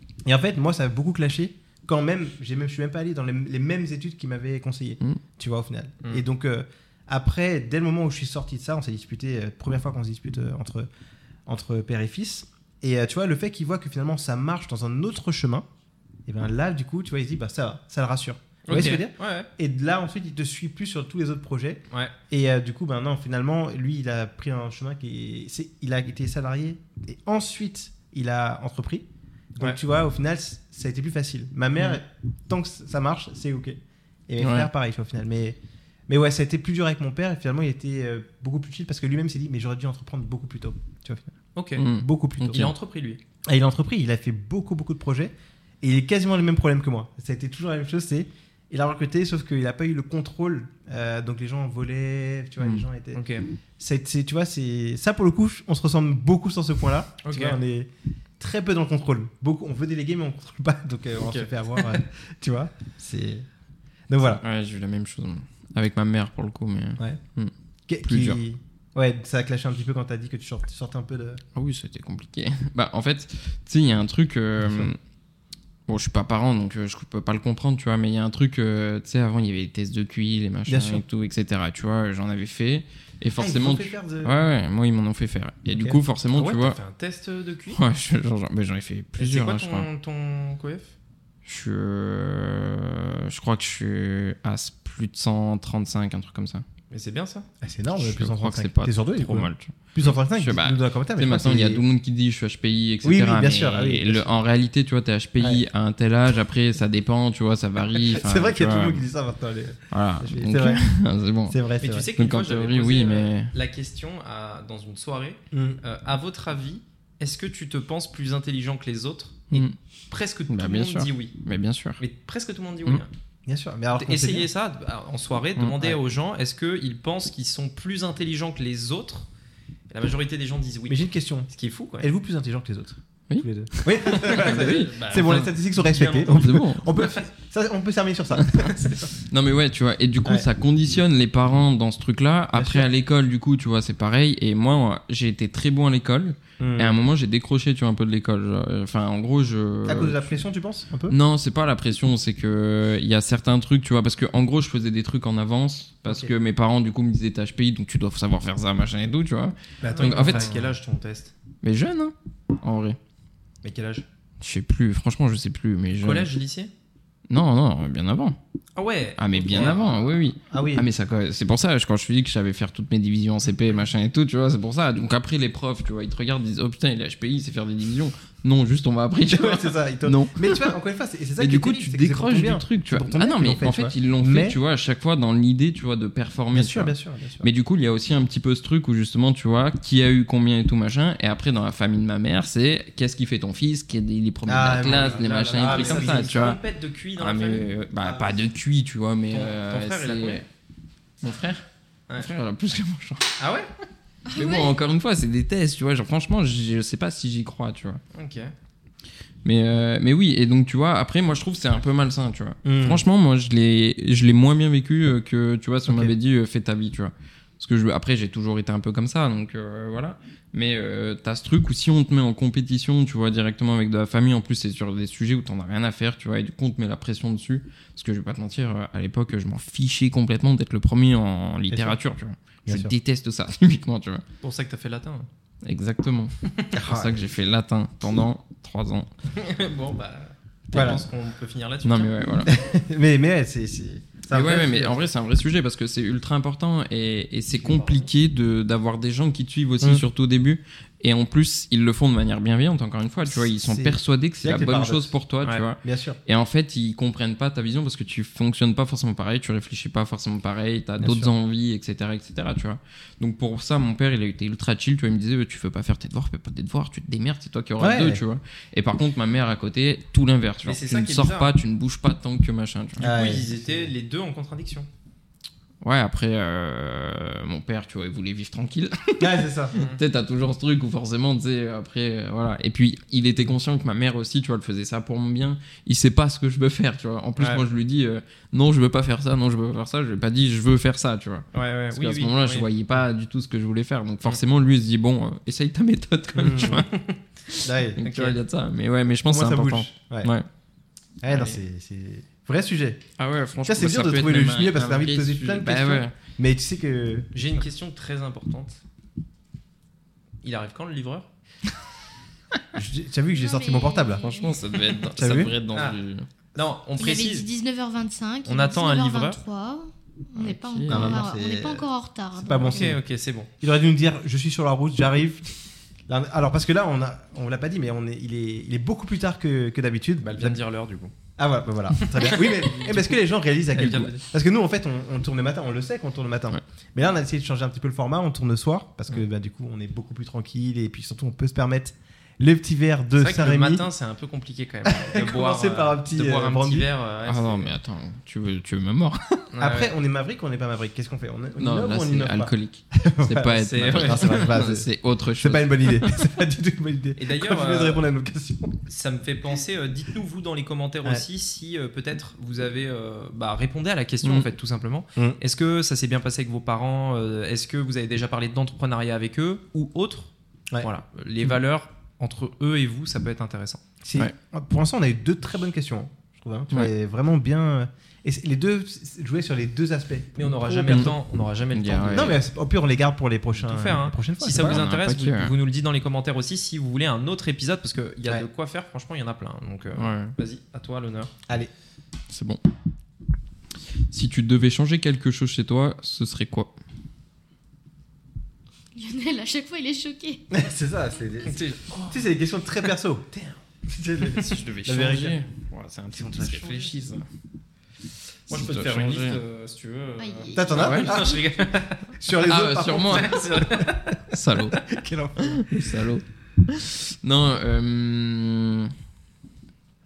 Et en fait, moi, ça a beaucoup clashé quand même. J'ai même, je suis même pas allé dans les, les mêmes études qui m'avaient conseillé, Mm. tu vois, au final. Mm. Et donc, euh, Après, dès le moment où je suis sorti de ça, on s'est disputé, euh, première fois qu'on se dispute euh, entre, entre père et fils. Et euh, tu vois, le fait qu'il voit que finalement ça marche dans un autre chemin, et ben là, du coup, tu vois, il se dit, bah ça va, ça le rassure. Vous voyez ce que je veux dire Ouais, ouais. Et de là, ensuite, il te suit plus sur tous les autres projets. Ouais. Et euh, du coup, ben non, finalement, lui, il a pris un chemin qui est, c'est- il a été salarié et ensuite, il a entrepris. Donc, Ouais. tu vois, au final, c- ça a été plus facile. Ma mère, tant que c- ça marche, c'est OK. Et mes Ouais. frères, pareil, tu vois, au final. Mais, mais ouais, ça a été plus dur avec mon père. Et finalement, il était euh, beaucoup plus chill parce que lui-même s'est dit, mais j'aurais dû entreprendre beaucoup plus tôt. Tu vois, au final. Ok. Hmm. beaucoup plus tôt. Ok. Il a entrepris lui. Et il a entrepris, il a fait beaucoup, beaucoup de projets. Et il a quasiment les mêmes problèmes que moi. Ça a été toujours la même chose, c'est. Il a recruté, sauf qu'il n'a pas eu le contrôle. euh, donc les gens volaient, tu vois, Mm. les gens étaient. Ok. C'est, c'est- tu vois, c'est ça pour le coup, on se ressemble beaucoup sur ce point-là. Tu Ok. Ah vois, on est très peu dans le contrôle. Beaucoup, on veut déléguer, mais on contrôle pas. Donc euh, on Ok. se fait avoir. euh, tu vois, c'est. Donc voilà. Ouais, j'ai eu la même chose. moi. Avec ma mère, pour le coup, mais... Qu- Plus dur. Ouais, ça a clashé un petit peu quand t'as dit que tu sortais, tu sortais un peu de. Ah oui, c'était compliqué. bah, en fait, tu sais, il y a un truc... euh, Bien Bon, je suis pas parent, donc euh, je peux pas le comprendre, tu vois, mais il y a un truc, euh, tu sais, avant, il y avait les tests de QI, les machins Bien sûr. et tout, etc. Tu vois, j'en avais fait, et Ah, forcément... ils t'ont fait tu- faire de- Ouais, ouais, moi, ils m'en ont fait faire. Et du Ok. coup, forcément, Ah ouais, tu t'as vois... fait un test de QI. Ouais, je- genre- genre- mais j'en ai fait Et C'est plusieurs, quoi hein, je crois. ton, ton coef Je, suis, euh, je crois que je suis à s- plus de 135, un truc comme ça. Mais c'est bien ça. Ah, c'est énorme, je plus en crois que 35. c'est pas T'es sur deux, du trop coup. mal. Tu vois. Plus en 35, Je sais dis-nous pas. dans les commentaires, Tu Ah, mais sais, je maintenant, pense il y a que tout le monde qui dit je suis HPI, etc. Oui, oui, bien mais sûr, ah oui, bien le- sûr. en réalité, tu vois, t'es HPI Ouais. à un tel âge, après, ça dépend, tu vois, ça varie. C'est vrai qu'il y a tout le monde qui dit dit ça maintenant. les- Voilà. Je- donc, C'est vrai, c'est bon. c'est vrai. Mais c'est tu vrai. sais qu'une Donc, fois en j'avais théorie, posé oui, euh, mais. la question à- dans une soirée. Mm. euh, à votre avis, est-ce que tu te penses plus intelligent que les autres Et Mm. presque tout Bah, le bien monde sûr. dit oui. Mais bien sûr. Mais presque tout le monde dit Mm. oui. hein. Bien sûr. Mais alors, qu'on sait Essayez bien. ça bah, en soirée, Mm, demandez ouais. aux gens est-ce qu'ils pensent qu'ils sont plus intelligents que les autres Et La majorité des gens disent oui. Mais j'ai une question. Ce qui est fou quoi. Êtes-vous plus intelligent que les autres Oui. Tous les deux. Oui. Oui, bah, c'est bon, enfin, les statistiques sont respectées. bien On C'est peut, bon. on peut, ça, on peut terminer sur ça. Non mais ouais, tu vois, et du coup Ouais. ça conditionne les parents dans ce truc-là. Bien Après sûr. à l'école, du coup, tu vois, c'est pareil. Et moi, j'ai été très bon à l'école. Hum. Et à un moment, j'ai décroché, tu vois, un peu de l'école. genre. euh, Enfin, en gros, je... Mm. À cause de la pression, tu penses Un peu Non, c'est pas la pression, c'est que euh, il y a certains trucs, tu vois, parce que en gros, je faisais des trucs en avance parce Ok. que mes parents du coup me disaient t'as HPI, donc tu dois savoir faire ça, machin et tout, tu vois. Mais Bah, attends, Donc, mais en fait- à quel âge ton test Mais jeune, hein, en vrai. Mais quel âge Je sais plus, franchement, je sais plus, mais jeune. Collège, lycée Non, non, bien avant. Ah ouais Ah mais bien Ok. avant, oui, oui. Ah oui. Ah mais ça, quoi, c'est pour ça, je- quand je suis dit que je savais faire toutes mes divisions en CP, machin et tout, tu vois, c'est pour ça. Donc après les profs, tu vois, ils te regardent, ils disent oh putain, il est HPI, il sait faire des divisions. Non, juste on m'a appris, tu vois. Ouais, c'est ça. il te- Non. Mais tu vois, encore une fois, c'est et c'est ça et qui du est coup, terrible, tu c'est que c'est pour décroches ton du bien. truc, tu C'est vois. pour ton Ah bien non, qu'ils mais l'ont fait, en tu fait, vois. ils l'ont Mais- fait, tu vois, à chaque fois dans l'idée, tu vois, de performer. Bien tu sûr, vois. bien sûr, bien sûr. Mais du coup, il y a aussi un petit peu ce truc où justement, tu vois, qui a eu combien et tout machin. Et après, dans la famille de ma mère, c'est qu'est-ce qui fait ton fils, qui est les premiers Ah, de la mais classe, là, les là, machins, là, les ah, trucs mais ça, comme c'est ça, une tu vois. trompette de QI dans Ah, la mais famille. euh, bah, Ah. pas de cuit, tu vois, mais. Ton- ton euh, frère, il a c'est- combien Mon frère Ouais. Mon frère, il a plus que moi, je crois. Ah ouais Mais bon, encore une fois, c'est des tests, tu vois. Genre, franchement, je je sais pas si j'y crois, tu vois. Ok. Mais, euh, mais oui, et donc, tu vois, après, moi, je trouve que c'est un peu malsain, tu vois. Mm. Franchement, moi, je l'ai, je l'ai moins bien vécu euh, que, tu vois, si on Ok. m'avait dit euh, fais ta vie, tu vois. Parce que je, après, j'ai toujours été un peu comme ça, donc euh, voilà. Mais euh, t'as ce truc où si on te met en compétition, tu vois, directement avec de la famille, en plus, c'est sur des sujets où t'en as rien à faire, tu vois, et du coup, on te met la pression dessus. Parce que je vais pas te mentir, euh, à l'époque, je m'en fichais complètement d'être le premier en littérature, tu vois. Bien je sûr. déteste ça, typiquement, tu vois. C'est pour ça que t'as fait latin. Exactement. C'est pour ça que j'ai fait latin pendant 3 ans. bon bah. Je Voilà. pense qu'on peut finir là-dessus. Non, tiens. mais ouais, voilà. Mais, mais ouais, c'est. c'est- c'est un Mais ouais, vrai- ouais, mais en vrai, c'est un vrai sujet parce que c'est ultra important et, et c'est compliqué de- d'avoir des gens qui te suivent aussi, Mm. surtout au début. Et en plus, ils le font de manière bienveillante, encore une fois. Tu vois, ils sont C'est- persuadés que c'est c'est là la que les bonne paradoxes. chose pour toi, Ouais. tu vois. Bien sûr. Et en fait, ils comprennent pas ta vision parce que tu fonctionnes pas forcément pareil, tu réfléchis pas forcément pareil, t'as Bien d'autres sûr. envies, etc., etc., tu vois. Donc pour ça, mon père, il a été ultra chill, tu vois, il me disait, Bah, tu veux pas faire tes devoirs, fais pas tes devoirs, tu te démerdes, c'est toi qui auras Ouais. le deux, tu vois. Et par contre, ma mère à côté, tout l'inverse, tu Mais vois. c'est Tu ça ne qui est sors bizarre. pas, tu ne bouges pas tant que machin, tu vois. Du Ah, coup, ouais. ils étaient les deux en contradiction. Ouais, après, euh, mon père, tu vois, il voulait vivre tranquille. Ouais, c'est ça. tu sais, t'as toujours ce truc où forcément, tu sais, après, euh, voilà. Et puis, il était conscient que ma mère aussi, tu vois, elle faisait ça pour mon bien. Il sait pas ce que je veux faire, tu vois. En plus, Ouais. moi, je lui dis, euh, non, je veux pas faire ça, non, je veux pas faire ça. Je lui ai pas dit, je veux faire ça, tu vois. Ouais, ouais, Parce oui, qu'à ce oui, moment-là, oui. je voyais pas du tout ce que je voulais faire. Donc, forcément, lui, il se dit, bon, euh, essaye ta méthode, quand même, Mm. tu vois. Ouais. Donc, Ok. tu vois, il y a de ça. Mais ouais, mais je pense Moi, que c'est ça important. bouge. Ouais. Ouais. Ouais, non, Allez. c'est. c'est- Vrai sujet. Ah ouais, franchement, Ça, c'est dur de peut être trouver le même juste milieu parce que t'as un envie de vrai poser plein de sujet. Bah questions. ouais. Mais tu sais que. J'ai une question très importante. Il arrive quand le livreur je- T'as vu que j'ai Non, sorti mais- mon portable là. Franchement, ça devait être dans, T'as ça vu devrait être dans Ah. du- Non, on Il avait précise. dit 19h25. On attend un livreur. 23 On n'est pas, Ok. encore- Non, non, on c'est- n'est pas encore en euh, retard. c'est pas bon Donc, Ok, ok, c'est bon. Il aurait dû nous dire je suis sur la route, j'arrive. Là, Alors parce que là on a on l'a pas dit mais on est il est il est beaucoup plus tard que, que d'habitude. Bah, elle vient de dire l'heure du coup. Ah voilà, bah voilà. Très bien. Oui mais, eh, mais est-ce que les gens réalisent à Elle quel vient point de- Parce que nous en fait on, on tourne le matin, on le sait qu'on tourne le matin. Ouais. Mais là on a essayé de changer un petit peu le format, on tourne le soir parce que bah, du coup on est beaucoup plus tranquille et puis surtout on peut se permettre le petit verre C'est de vrai que le Saint-Rémy. matin, c'est un peu compliqué quand même. De boire, Commencer par euh, un petit, de boire euh, un brandy. petit verre. euh, ouais, Ah c'est- non, mais attends, tu veux, tu veux me mort Ouais, Après ouais. on est Maverick, ou on n'est pas Maverick. Qu'est-ce qu'on fait On, on Non, innove là, ou on c'est innove pas alcoolique. Voilà. C'est pas être. C'est- malade. ouais. Non, c'est pas- pas- C'est autre chose. C'est pas une bonne idée. c'est pas du tout une bonne idée. Et Quand d'ailleurs, je venais de euh, répondre à nos questions. ça me fait penser, euh, dites-nous vous dans les commentaires Ouais. aussi si euh, peut-être vous avez euh, bah, répondu à la question Mm. en fait tout simplement. Mm. Est-ce que ça s'est bien passé avec vos parents Euh, Est-ce que vous avez déjà parlé d'entrepreneuriat avec eux ou autre Ouais. Voilà, les Mm. valeurs entre eux et vous, ça peut être intéressant. C'est- Ouais. Pour l'instant, on a eu deux très bonnes questions. hein, Je trouve. hein. Tu Ouais. vois, et vraiment bien. euh, Et c'est- les deux c'est- jouer sur les deux aspects. Mais on n'aura Trop jamais le bien. temps, on n'aura jamais le Yeah, temps. de- ouais. Non, mais c'est- au pire, on les garde pour les prochains. Tout faire, hein. les prochaines fois. Si c'est ça pas vous grave. grave, on a un intéresse, vous, paquet, ouais. vous nous le dites dans les commentaires aussi. Si vous voulez un autre épisode, parce qu'il y a Ouais. de quoi faire, franchement, il y en a plein. Donc euh, Ouais, vas-y, à toi l'honneur. Allez, c'est bon. Si tu devais changer quelque chose chez toi, ce serait quoi Lionel, à chaque fois, il est choqué. c'est ça. c'est des- Tu sais, c'est des questions très perso. Si je devais La vérité. Ouais, c'est un petit Si on peu devait changer. réfléchi ça. Moi, Si je peux tu te dois faire une changer. liste euh, si tu veux. Ah, il- T'as- t'en as Ah ouais. Ah, Non, je rigole. Sur les Ah, autres, bah, par sûrement. Salaud. contre, quel enfant. Salaud. Non, euh.